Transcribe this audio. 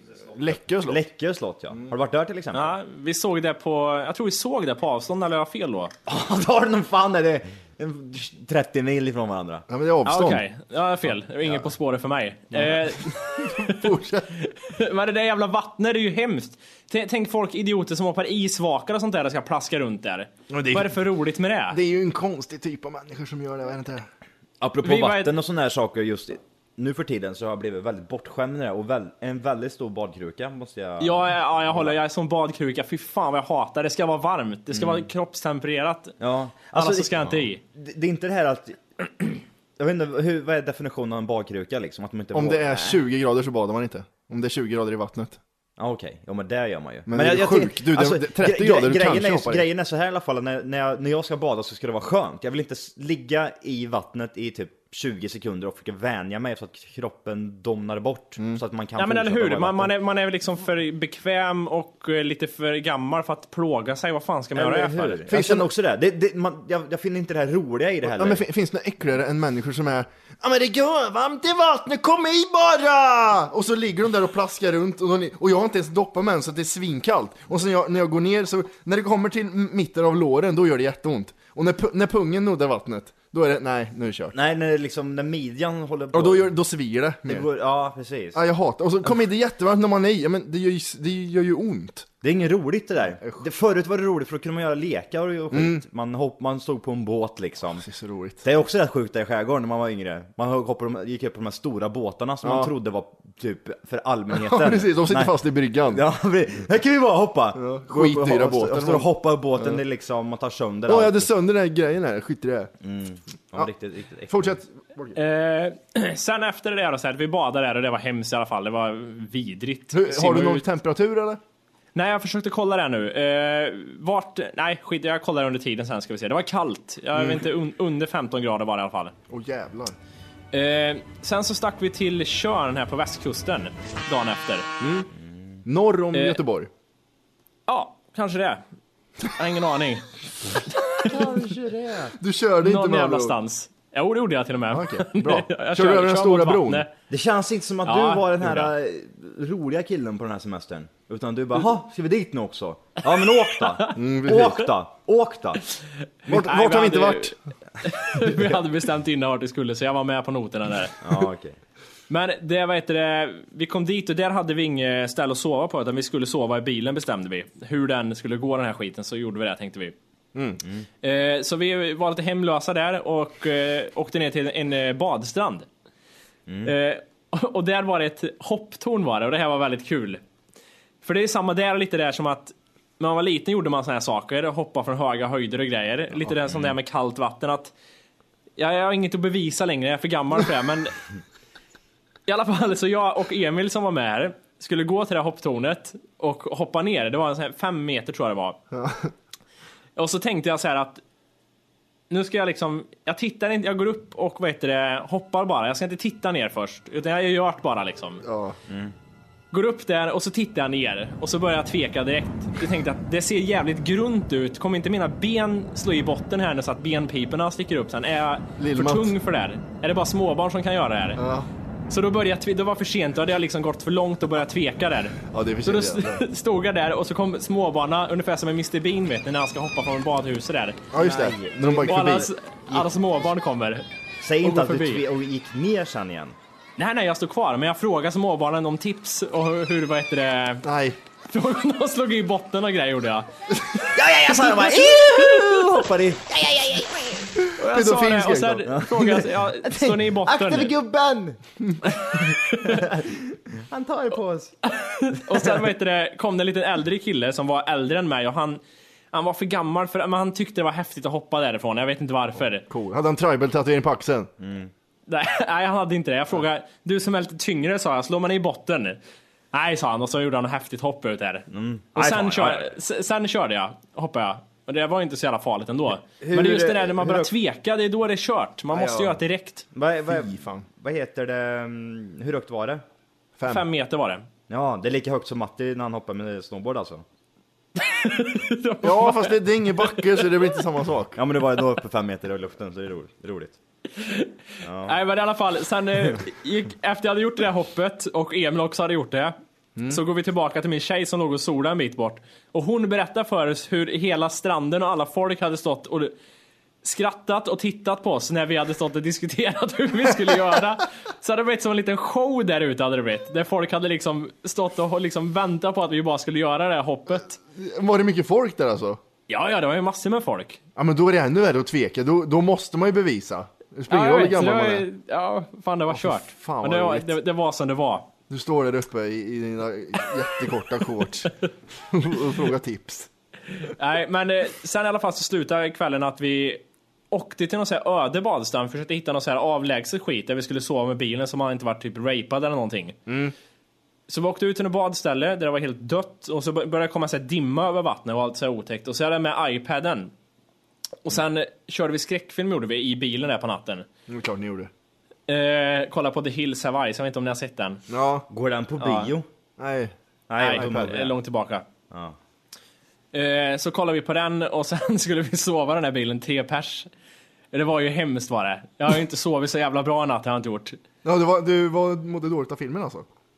Läckö slott. Läckö slott ja. Har du varit där till exempel? Ja, vi såg det på, jag tror vi såg det på avstånd, eller har jag fel då? Ja. Då har du någon fan där det är en 30 mil ifrån varandra. Ja, men det är Ja, Ah, Okej, avstånd. ja, jag har fel. Det var Inget på spåret för mig. Eh, men det där jävla vattnet är ju hemskt. T- Tänk folk, idioter som hoppar isvakar och sånt där och ska plaska runt där. det är- Vad är det för roligt med det? Det är ju en konstig typ av människor som gör det, vad är det inte? Apropå Vi var- vatten och sådana här saker just i- nu för tiden så har jag blivit väldigt bortskämd med det och väl, en väldigt stor badkruka måste jag... Ja, ja, ja, jag håller, jag är som badkruka. Fy fan vad jag hatar det. ska vara varmt, det ska vara kroppstempererat. Ja. Annars Alltså, så ska jag inte i. det, det är inte det här att... Jag vet inte, hur, vad är definitionen av en badkruka liksom? Att de inte Om vågar- det är 20 grader så badar man inte. Om det är 20 grader i vattnet. Ja okej, ja men det gör man ju. Men är du sjuk? Du, det- det- 30 grader, du alltså, grejen, kanske är, hoppar i. grejen är så här i alla fall, när, när, jag, när jag ska bada så ska det vara skönt. Jag vill inte s- ligga i vattnet i typ 20 sekunder och försöka vänja mig så att kroppen domnar bort. Mm. Så att man kan Ja men eller fortsätta hur, vara i man, man, vatten. är, man är väl liksom för bekväm och eh, lite för gammal för att plåga sig. Vad fan ska man göra det Eller hur? för? Jag Finns känner det- också det. det, det man, jag, jag finner inte det här roliga i det heller. Alltså- Ja, men fin- finns det något äckligare än människor som är Ja men det gör varmt i vattnet, kom i bara! Och så ligger de där och plaskar runt och, de, och jag har inte ens doppat mig än så att det är svinkallt. Och sen jag, när jag går ner så, när det kommer till m- mitten av låren då gör det jätteont. Och när, pu- när pungen nuddar vattnet, då är det nej, nu är det kört. Nej, när, det liksom, när midjan håller på. Och då, gör, Mm. då svider det det mer. går, ja, precis. Ja, jag hatar. Och så kommer det jättevarmt när man är i, ja, men det gör, ju, det gör ju ont. Det är inget roligt det där. Det, förut var det roligt för då kunde man göra lekar och skit. Mm. Man, hopp, man stod på en båt liksom. Det är så roligt. Det är också rätt sjukt där i skärgården när man var yngre. Man hoppade, gick upp på de här stora båtarna som man trodde var typ för allmänheten. Ja precis, de sitter Nej. fast i bryggan. Ja, vi- här kan vi bara hoppa! Ja, skitdyra Och- och- och- båten. Och står och hoppar i båten, det är liksom, man tar sönder Åh, jag allt. hade sönder den här grejen här, skit i det. Ja, Riktigt, riktigt äckligt. Fortsätt. Eh, sen efter det där då, så här, att vi badade där och det var hemskt i alla fall. Det var vidrigt. Hur, har Simma du någon ut. temperatur eller? Nej, jag försökte kolla det här nu. Eh, vart... Nej, skit. Jag kollar under tiden sen ska vi se. Det var kallt. Jag Mm. vet inte, un, under 15 grader var det i alla fall. Åh jävlar. Eh, sen så stack vi till Tjörn här på västkusten dagen efter. Norr om Eh. Göteborg. Ja, kanske det. Jag har ingen aning. Du körde inte Någon med jävla andra ord. stans. Jo, det gjorde jag till och med. Ah, okej, bra. Jag Körde över den kör stora mot bron? vattnet. Det känns inte som att Ja, du var den det gjorde här eh, roliga killen på den här semestern. Utan du bara, ha, ska vi dit nu också? Ja men åk då! precis. åk då! Åk då! Vart, Nej, vart vi har vi inte hade- varit? vi hade bestämt innan vart vi skulle, så jag var med på noterna där. Ja okej. Men det, vad heter det, vi kom dit och där hade vi inget ställe att sova på utan vi skulle sova i bilen bestämde vi. Hur den skulle gå den här skiten så gjorde vi det tänkte vi. Eh, så vi var lite hemlösa där och eh, åkte ner till en eh, badstrand. Eh, och- och där var det ett hopptorn var det och det här var väldigt kul. För det är samma där lite där som att när man var liten gjorde man såna här saker, hoppa från höga höjder och grejer. Lite där som det här med kallt vatten att jag, jag har inget att bevisa längre, jag är för gammal för det men i alla fall så jag och Emil som var med här skulle gå till det här hopptornet och hoppa ner. Det var en sån här fem meter tror jag det var. Och så tänkte jag så här att nu ska jag liksom, jag tittar inte, jag går upp och vad heter det, hoppar bara. Jag ska inte titta ner först, utan jag gör det bara liksom. Ja. Går upp där och så tittar jag ner och så börjar jag tveka direkt. Jag tänkte att det ser jävligt grunt ut. Kommer inte mina ben slå i botten här nu så att benpiporna sticker upp sen? Är jag Lill-Mats. för tung för det här? Är det bara småbarn som kan göra det här? Ja. Så då började jag, tve- då var jag för sent, då hade jag liksom gått för långt och börjat tveka där. Ja, det är för så då sent, st- stod jag där och så kom småbarna, ungefär som en Mr Bean vet ni, när han ska hoppa från badhuset där. ja, just det. När de bara gick Och alla, förbi. s- alla småbarn kommer. Säg Och inte gå att du förbi. tve- och gick ner sen igen. Nej, nej, jag står kvar, men jag frågar småbarnen om tips och hur, hur vad heter det, Nej. frågade om de slog i botten och grejer gjorde jag. Ja ja ja sa de bara, "Ew!" hoppade i. Och jag sa det Pedofil och skrek sen frågade jag, ja, står ni i botten? Akta för gubben! Han tar det på oss. Och sen vad heter det, kom det en liten äldre kille som var äldre än mig och han, han var för gammal för men han tyckte det var häftigt att hoppa därifrån, jag vet inte varför. Cool. Hade han tribal-tatuering på axeln? Mm. Nej, nej, han hade inte det. Jag frågade, du som är lite tyngre sa jag, slår man i botten? Nej, sa han och så gjorde han ett häftigt hopp ut där. Och Mm. Nej, sen, fan, kör, ja. s- sen körde jag, hoppade jag. Och det var inte så jävla farligt ändå. Hur- Men det är just det där när man hur- börjar tveka, det är då det är kört. Man måste ja. göra det direkt. Vad, vad, Fy fan. vad heter det, mm, hur högt var det? Fem. Fem meter var det. Ja, det är lika högt som Matti när han hoppar med snowboard alltså. Ja, fast det, det är ingen backe så det blir inte samma sak. Ja men det var då uppe fem meter i luften så det är roligt. Det är roligt. Nej men i alla fall, sen eh, gick, efter jag hade gjort det där hoppet och Emil också hade gjort det. Mm. Så går vi tillbaka till min tjej som låg och solade en bit bort. Och hon berättar för oss hur hela stranden och alla folk hade stått och skrattat och tittat på oss när vi hade stått och diskuterat hur vi skulle göra. Så hade det blivit som en liten show där ute hade det blivit. Där folk hade liksom stått och liksom väntat på att vi bara skulle göra det här hoppet. Var det mycket folk där alltså? Ja, ja, det var ju massor med folk. Ja men då är det ännu värre att tveka, då, då måste man ju bevisa. Det spelar Ja, ingen jag roll hur vet, så gammal det man var, är. ju- ja, fan det var kört. fan, Men vad det, var, roligt. det, det var som det var. Du står där uppe i, i dina jättekorta shorts och frågar tips. Nej, men eh, sen i alla fall så slutade kvällen att vi åkte till någon så här öde badstrand, försökte hitta någon så här avlägset skit där vi skulle sova med bilen så man inte var typ rapad eller någonting. Så vi åkte ut till något badställe där det var helt dött och så bör- började det komma så här dimma över vattnet och allt så här otäckt. Och så hade jag med iPaden. Och sen eh, körde vi skräckfilm gjorde vi i bilen där på natten. Det är klart ni gjorde. Eh, kolla på The Hills Have Eyes, jag vet inte om ni har sett den? Ja, Går den på bio? nej. Nej, de, iPad, är ja. långt tillbaka. Ja. Eh, så kollade vi på den och sen skulle vi sova den här bilen, tre pers. Det var ju hemskt var det. Jag har ju inte sovit så jävla bra i natt, det har jag inte gjort. Ja, du, var, du var, mådde dåligt av filmen alltså?